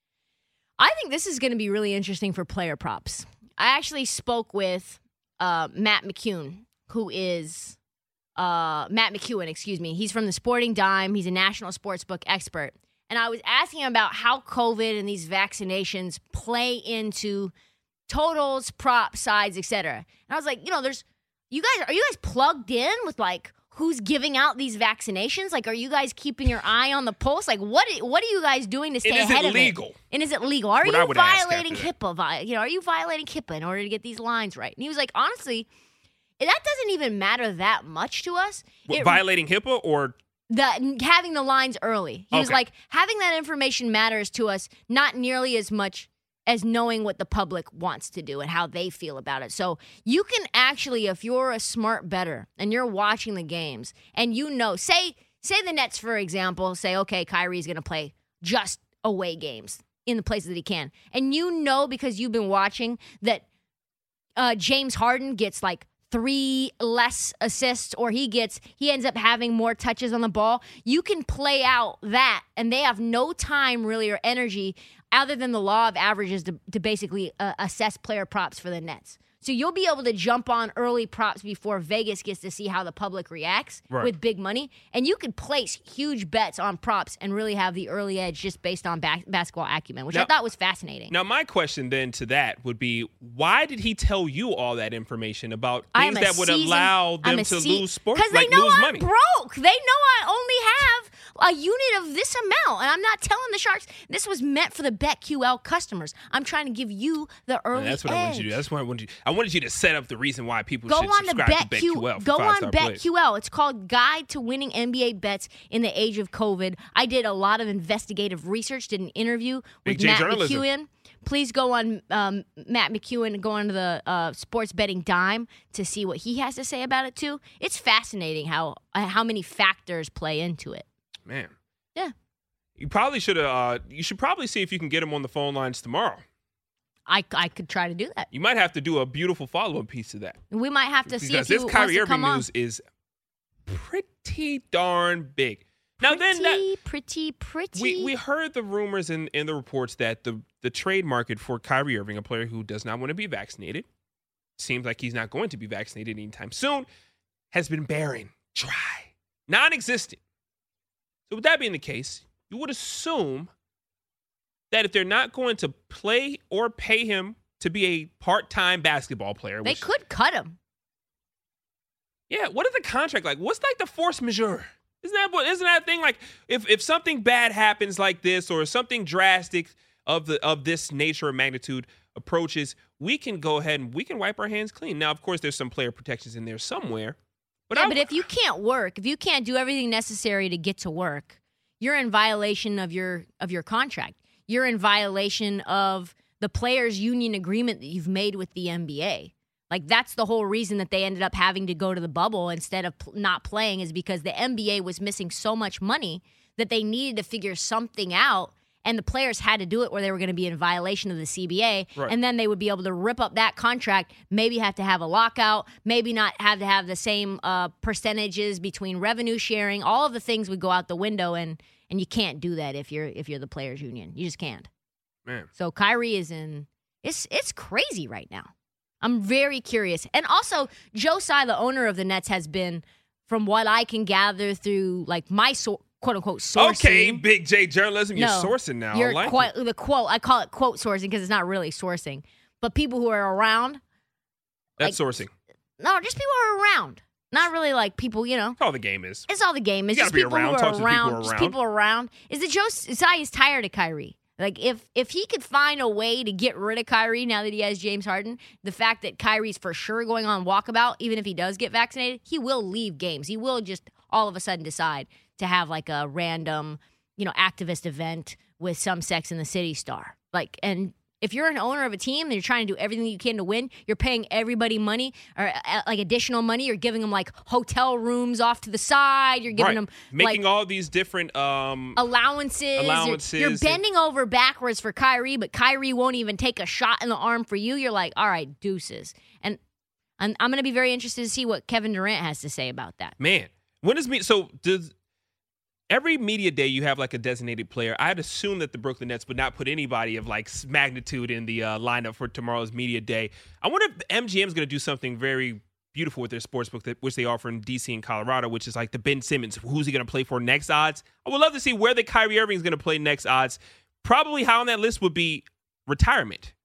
I think this is going to be really interesting for player props. I actually spoke with uh, Matt McCune, who is uh, Matt McEwen, excuse me. He's from the Sporting Dime. He's a national sportsbook expert. And I was asking him about how COVID and these vaccinations play into totals, prop sides, etc. And I was like, you know, there's you guys are you guys plugged in with like who's giving out these vaccinations? Like, are you guys keeping your eye on the pulse? Like, what what are you guys doing to stay ahead it of legal? it? And is it legal? Are What you violating. HIPAA? You know, are you violating HIPAA in order to get these lines right? And he was like, honestly, that doesn't even matter that much to us. What, It- violating HIPAA or the having the lines early. He was like, having that information matters to us not nearly as much as knowing what the public wants to do and how they feel about it. So you can actually, if you're a smart better and you're watching the games and you know, say, say the Nets, for example, say, okay, Kyrie's gonna play just away games in the places that he can. And you know because you've been watching that uh, James Harden gets like three less assists or he gets he ends up having more touches on the ball. You can play out that and they have no time really or energy other than the law of averages to, to basically uh, assess player props for the nets so you'll be able to jump on early props before vegas gets to see how the public reacts Right. with big money and you could place huge bets on props and really have the early edge just based on ba- basketball acumen which i thought was fascinating now my question then to that would be why did he tell you all that information about things that would allow them to se- lose sports because like they know lose I'm money? broke. They know I only have a unit of this amount, and I'm not telling the sharks this was meant for the BetQL customers. I'm trying to give you the early. And that's what I wanted you to do. That's what I wanted you. I wanted you to set up the reason why people Go should on subscribe to BetQ. BetQL. Go on. BetQL. It's called Guide to Winning NBA Bets in the Age of COVID. I did a lot of investigative research. Did an interview with J Matt journalism. McEwen. Please go on um, Matt McEwen and go on to the uh, Sports Betting Dime to see what he has to say about it too. It's fascinating how uh, how many factors play into it. Man. Yeah. You probably should have. Uh, you should probably see if you can get him on the phone lines tomorrow. I, I could try to do that. You might have to do a beautiful follow up piece of that We might have to see because if he this Kyrie to Irving come on. news is pretty darn big. Now then, that, Pretty, pretty, pretty. we we heard the rumors in in the reports that the the trade market for Kyrie Irving, a player who does not want to be vaccinated, seems like he's not going to be vaccinated anytime soon, has been barren, dry, non-existent. So with that being the case, you would assume that if they're not going to play or pay him to be a part-time basketball player, they which, could cut him. yeah, what is the contract like? What's like the force majeure? Isn't that what? Isn't that a thing like if if something bad happens like this or something drastic of the of this nature or magnitude approaches, we can go ahead and we can wipe our hands clean. Now, of course, there's some player protections in there somewhere, but yeah, I, but if you can't work, if you can't do everything necessary to get to work, you're in violation of your of your contract. You're in violation of the players' union agreement that you've made with the NBA. Like that's the whole reason that they ended up having to go to the bubble instead of pl- not playing is because the NBA was missing so much money that they needed to figure something out and the players had to do it or they were going to be in violation of the CBA Right. and then they would be able to rip up that contract maybe have to have a lockout maybe not have to have the same uh, percentages between revenue sharing. All of the things would go out the window and and you can't do that if you're if you're the players union. You just can't. Man, so Kyrie is in it's it's crazy right now. I'm very curious. And also Joe Tsai the owner of the Nets has been from what I can gather through like my so, quote unquote sourcing okay, Big J journalism, you're no, sourcing now. You're like quite the quote. I call it quote sourcing because it's not really sourcing. But people who are around, That's like- sourcing. no, just people who are around. Not really like people, you know. That's all the game is. It's all the game. It's You just be people around, who talk are to the people who are Just around. people around. Is that Joe Tsai is tired of Kyrie? Like if if he could find a way to get rid of Kyrie now that he has James Harden, the fact that Kyrie's for sure going on walkabout, even if he does get vaccinated, he will leave games. He will just all of a sudden decide to have like a random, you know, activist event with some Sex in the City star. Like and If you're an owner of a team and you're trying to do everything you can to win, you're paying everybody money or uh, like additional money. You're giving them like hotel rooms off to the side. You're giving right. them making like all these different um allowances. You're- Allowances You're, and- bending over backwards for Kyrie, but Kyrie won't even take a shot in the arm for you. You're like, all right, deuces. And I'm, I'm going to be very interested to see what Kevin Durant has to say about that. man. when does me? So does every media day you have like a designated player? I'd assume that the Brooklyn Nets would not put anybody of like magnitude in the uh, lineup for tomorrow's media day. I wonder if MGM is going to do something very beautiful with their sports book, that, which they offer in DC and Colorado, which is like the Ben Simmons. Who's he going to play for next odds? I would love to see where the Kyrie Irving is going to play next odds. Probably high on that list would be retirement.